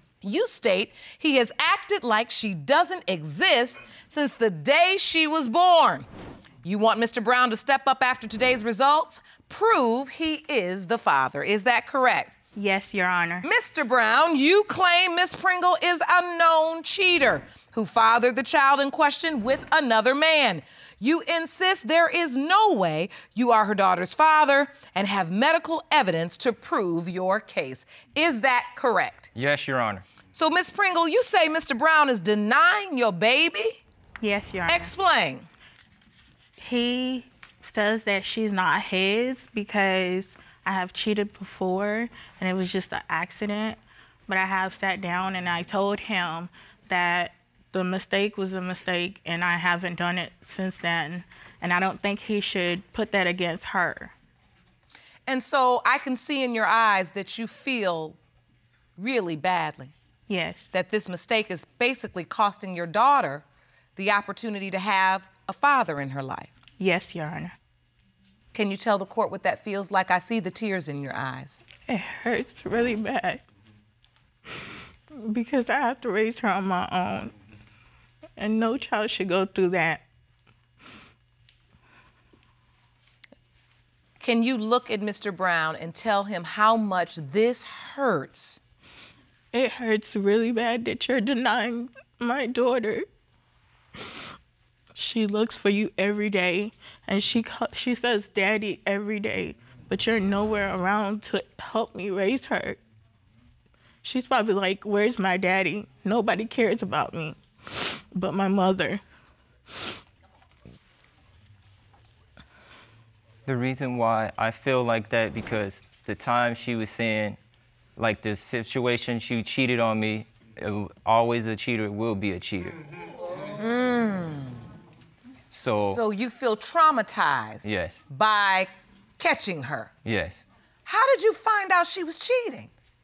You state he has acted like she doesn't exist since the day she was born. You want Mr. Brown to step up after today's results? Prove he is the father. Is that correct? Yes, Your Honor. Mr. Brown, you claim Miss Pringle is a known cheater who fathered the child in question with another man. You insist there is no way you are her daughter's father and have medical evidence to prove your case. Is that correct? Yes, Your Honor. So, Miss Pringle, you say Mr. Brown is denying your baby? Yes, Your Honor. Explain. he says that she's not his because I have cheated before and it was just an accident. But I have sat down and I told him that the mistake was a mistake and I haven't done it since then. And I don't think he should put that against her. And so I can see in your eyes that you feel really badly. Yes. that this mistake is basically costing your daughter the opportunity to have a father in her life. Yes, Your Honor. Can you tell the court what that feels like? I see the tears in your eyes. It hurts really bad because I have to raise her on my own. And no child should go through that. Can you look at Mr. Brown and tell him how much this hurts? It hurts really bad that you're denying my daughter. She looks for you every day, and she she says "daddy" every day, but you're nowhere around to help me raise her. She's probably like, "Where's my daddy? Nobody cares about me, but my mother." The reason why I feel like that because the time she was saying, like the situation she cheated on me, uh, always a cheater will be a cheater. So, So you feel traumatized yes, by catching her. yes. How did you find out she was cheating?